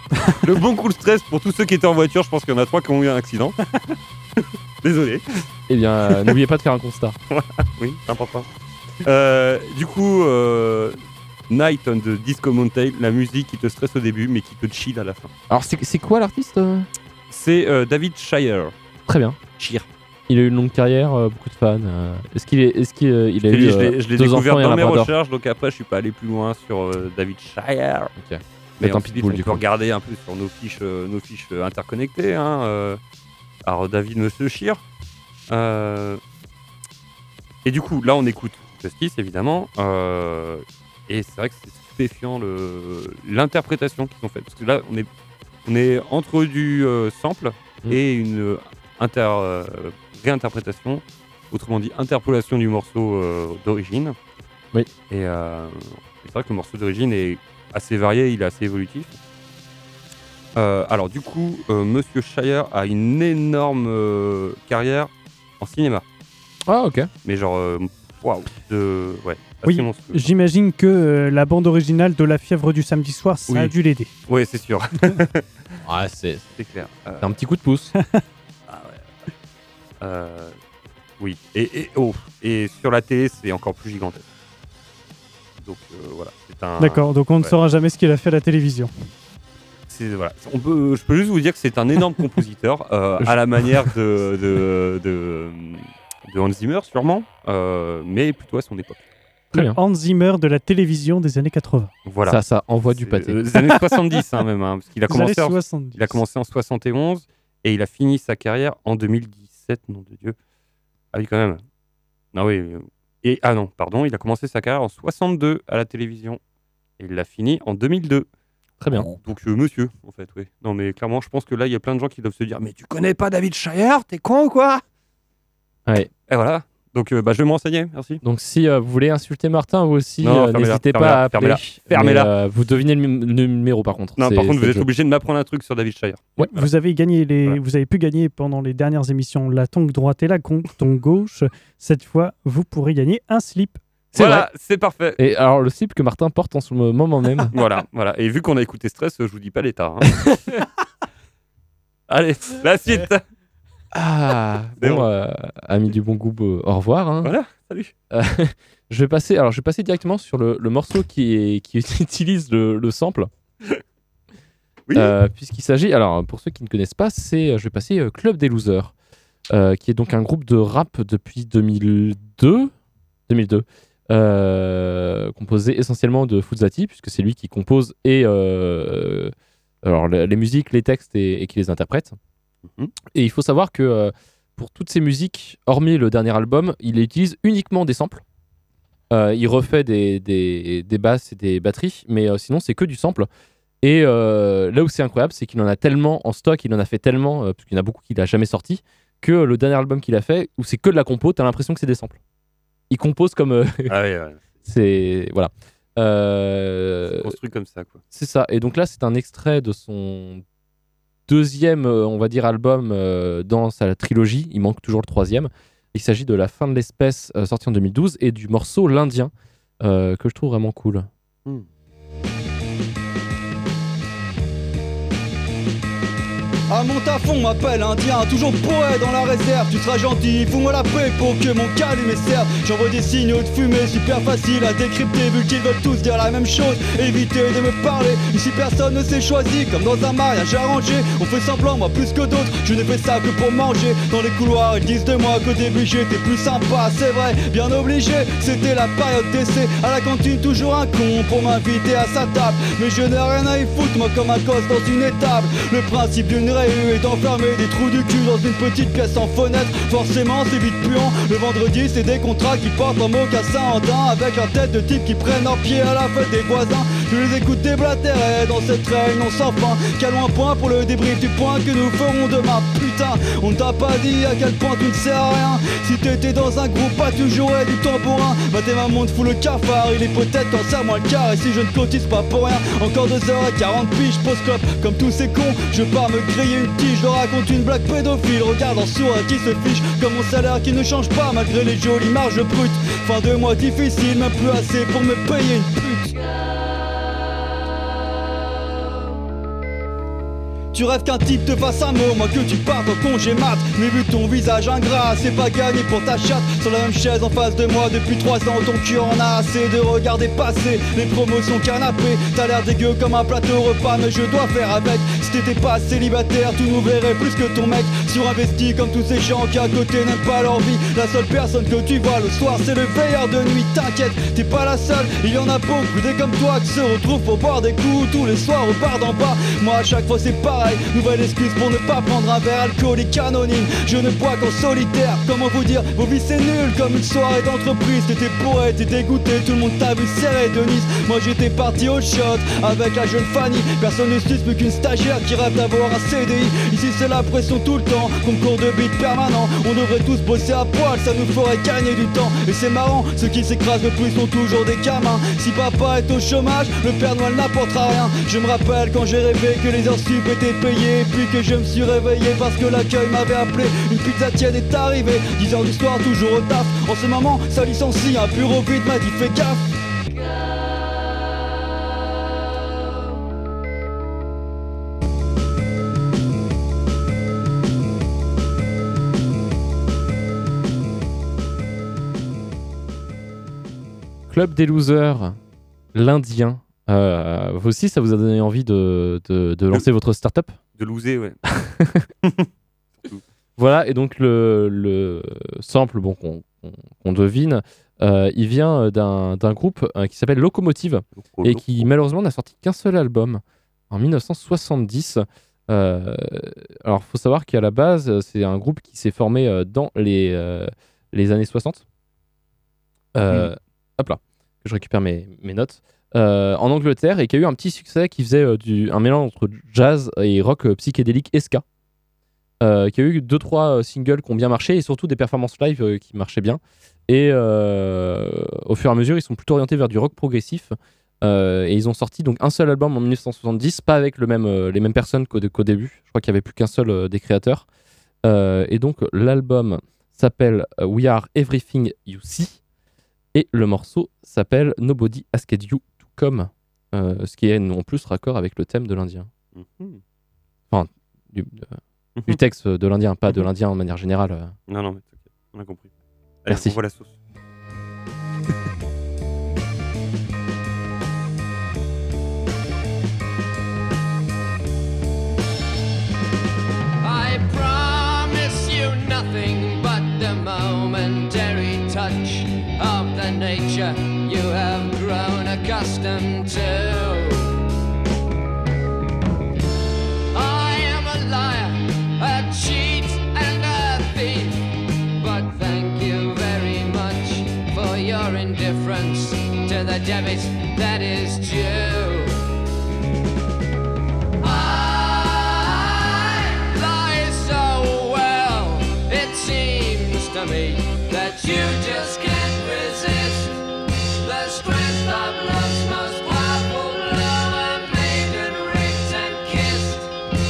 Le bon coup de stress pour tous ceux qui étaient en voiture, je pense qu'il y en a trois qui ont eu un accident. Désolé. Eh bien, euh, n'oubliez pas de faire un constat. Oui, c'est important. Euh, du coup, euh, Night on the Disco Mountain, la musique qui te stresse au début, mais qui te chill à la fin. Alors, c'est c'est quoi l'artiste C'est euh, David Shire. Très bien. Shire. Il a eu une longue carrière, euh, beaucoup de fans. euh, Est-ce qu'il est, est-ce qu'il euh, il a Je eu je l'ai découvert dans mes recherches, donc après je suis pas allé plus loin sur David Shire. Ok. Mais ensuite, on peut coup. regarder un peu sur nos fiches, nos fiches interconnectées. Hein. Alors David Monsieur Shire. Et du coup, là on écoute Justice évidemment. Et c'est vrai que c'est stupéfiant le- l'interprétation qu'ils ont faite. Parce que là on est, on est entre du sample Mm. et une inter, réinterprétation, autrement dit interpolation du morceau euh, d'origine. Oui. Et euh, c'est vrai que le morceau d'origine est assez varié, il est assez évolutif. Euh, alors du coup, euh, Monsieur Shire a une énorme euh, carrière en cinéma. Ah, ok. Mais genre, waouh, de... ouais. Oui, j'imagine que euh, la bande originale de La fièvre du samedi soir, ça Oui. a dû l'aider. Ouais, c'est sûr, Ouais, c'est c'est clair. Euh, c'est un petit coup de pouce. euh, oui, et, et, oh, et sur la télé, c'est encore plus gigantesque. Donc euh, voilà, c'est un. D'accord, donc on ne ouais. saura jamais ce qu'il a fait à la télévision. voilà. On peut, je peux juste vous dire que c'est un énorme compositeur, euh, à la manière de, de, de, de Hans Zimmer, sûrement, euh, mais plutôt à son époque. Très Le bien. Hans Zimmer de la télévision des années 80. Voilà. Ça, ça envoie du pâté. euh, des années 70 hein, même, hein, parce qu'il a commencé, en, 70. il a commencé en 71 et il a fini sa carrière en 2017, nom de Dieu. Ah oui, quand même. Ah oui. euh, Et, ah non, pardon, il a commencé sa carrière en 62 à la télévision et il l'a fini en 2002. Très bien. Donc euh, monsieur, en fait, oui. Non mais clairement, je pense que là, il y a plein de gens qui doivent se dire, mais tu connais pas David Shire T'es con ou quoi? Ouais. Et voilà. Donc euh, bah, je vais me renseigner, merci. Donc, si euh, vous voulez insulter Martin, vous aussi, euh, n'hésitez pas à appeler. fermez-la, euh, vous devinez le, num- le numéro, par contre. Non, par contre, vous êtes obligé de m'apprendre un truc sur David Shire. Ouais. Vous avez gagné les, Voilà. vous avez pu gagner pendant les dernières émissions la tongue droite et la tongue gauche. Cette fois, vous pourrez gagner un slip. C'est Voilà, c'est parfait. Et alors, le slip que Martin porte en ce moment même. voilà, voilà. Et vu qu'on a écouté Stress, je vous dis pas l'état. hein. Allez, la suite. Ah, bon, euh, ami du bon goût, euh, au revoir. hein. Voilà, salut. Euh, je vais passer, alors je vais passer directement sur le, le morceau qui, est, qui utilise le, le sample. Oui. Euh, Puisqu'il s'agit, alors pour ceux qui ne connaissent pas, c'est, je vais passer euh, Club des Losers, qui est donc un groupe de rap depuis 2002, 2002 euh, composé essentiellement de Fuzati, puisque c'est lui qui compose et alors le- les musiques, les textes et, et qui les interprète. Mhm. Et il faut savoir que euh, pour toutes ces musiques, hormis le dernier album, il utilise uniquement des samples. Euh, il refait des, des, des basses et des batteries, mais euh, sinon c'est que du sample. Et là où c'est incroyable, c'est qu'il en a tellement en stock, il en a fait tellement, parce qu'il y en a beaucoup qu'il a jamais sorti, que le dernier album qu'il a fait, où c'est que de la compo, t'as l'impression que c'est des samples. Il compose comme. Ah ouais, ouais. c'est. Voilà. Euh, Construit comme ça, quoi. c'est ça. Et donc là, c'est un extrait de son deuxième, euh, on va dire, album euh, dans sa trilogie. Il manque toujours le troisième. Il s'agit de La fin de l'espèce, euh, sorti en 2012, et du morceau L'Indien, que je trouve vraiment cool. À mon tafon m'appelle indien, toujours poète dans la réserve. Tu seras gentil, fous-moi la paix pour que mon calumet serve. J'envoie des signaux de fumée super facile à décrypter vu qu'ils veulent tous dire la même chose. Évitez de me parler, ici personne ne s'est choisi. Comme dans un mariage arrangé, on fait semblant, moi plus que d'autres. Je ne fais ça que pour manger. Dans les couloirs, ils disent de moi qu'au début j'étais plus sympa, c'est vrai, bien obligé. C'était la période d'essai. À la cantine, toujours un con pour m'inviter à sa table. Mais je n'ai rien à y foutre, moi comme un gosse dans une étable. Le principe d'une réu est des trous du cul dans une petite pièce en fenêtre. Forcément, c'est vite puant. Le vendredi, c'est des contrats qui portent en mocassin en daim avec la tête de types qui prennent leur pied à la fête des voisins. Je les écoute déblatérer dans cette réunion sans fin. Calons un point pour le débrief du point que nous ferons demain. Putain, on t'a pas dit à quel point tu ne sais à rien. Si t'étais dans un groupe, pas toujours du tambourin. Bah tes mamans te fout le cafard, il est peut-être quand ça moi le quart. Et si je ne cotise pas pour rien, encore 2h40 piges, post clope comme tous ces cons. Je pars me griller une tige, je leur raconte une blague pédophile. Regarde en sourd qui se fiche, comme mon salaire qui ne change pas malgré les jolies marges brutes. Fin de mois difficile, même plus assez pour me payer une pute. Tu rêves qu'un type te fasse un mot, moi que tu partes en congé mat. Mais vu ton visage ingrat, c'est pas gagné pour ta chatte. Sur la même chaise en face de moi depuis trois ans, ton cul en a assez de regarder passer les promotions canapé. T'as l'air dégueu comme un plateau repas, mais je dois faire avec. Si t'étais pas célibataire, tu nous verrais plus que ton mec. Surinvesti comme tous ces gens qui à côté n'aiment pas leur vie. La seule personne que tu vois le soir, c'est le veilleur de nuit. T'inquiète, t'es pas la seule, il y en a beaucoup des comme toi qui se retrouvent pour boire des coups tous les soirs au bar d'en bas. Moi à chaque fois c'est pareil, nouvelle excuse pour ne pas prendre un verre alcoolique anonyme. Je ne bois qu'en solitaire, comment vous dire, vos vies c'est nul comme une soirée d'entreprise. T'étais poète, t'es dégoûté, tout le monde t'a vu serrer Denise. Moi j'étais parti au shot avec la jeune Fanny. Personne ne suit plus qu'une stagiaire qui rêve d'avoir un CDI. Ici c'est la pression tout le temps, concours de beat permanent. On devrait tous bosser à poil, ça nous ferait gagner du temps. Et c'est marrant, ceux qui s'écrasent le plus sont toujours des gamins. Si papa est au chômage, le Père Noël n'apportera rien. Je me rappelle quand j'ai rêvé que les heures sup étaient payées. Puis que je me suis réveillé parce que l'accueil m'avait appelé. Une pizza tiède est arrivée, 10 heures du soir, toujours au taf. En ce moment, ça licencie, un bureau vide m'a dit fais gaffe. Club des losers, l'Indien. Euh, vous aussi, ça vous a donné envie de, de- de lancer votre startup De loser, ouais. Voilà, et donc le, le sample bon, qu'on devine, euh, il vient d'un groupe euh, qui s'appelle Locomotive et qui malheureusement n'a sorti qu'un seul album en 1970. Euh, alors, faut savoir qu'à la base, c'est un groupe qui s'est formé euh, dans les, euh, les années 60. Euh, Hop là, que je récupère mes, mes notes. Euh, en Angleterre et qui a eu un petit succès qui faisait euh, un mélange entre jazz et rock euh, psychédélique et ska. Qui a eu deux trois euh, singles qui ont bien marché et surtout des performances live qui marchaient bien. Et au fur et à mesure, ils sont plutôt orientés vers du rock progressif. Et ils ont sorti donc un seul album en 1970, pas avec les mêmes personnes qu'au début. Je crois qu'il n'y avait plus qu'un seul des créateurs. Et donc l'album s'appelle We Are Everything You See. Et le morceau s'appelle Nobody Asked You to Come. euh, ce qui est en plus raccord avec le thème de l'Indien. Mhm. Enfin, du, de- du texte de l'Indien, pas de l'Indien en manière générale. euh. Non, non, mais t'inquiète, on a compris. Allez, Merci. on voit la sauce. I promise you nothing but the momentary touch of the nature have grown accustomed to. I am a liar, a cheat, and a thief. But thank you very much for your indifference to the debit that is due. I lie so well, it seems to me that you just can't of love's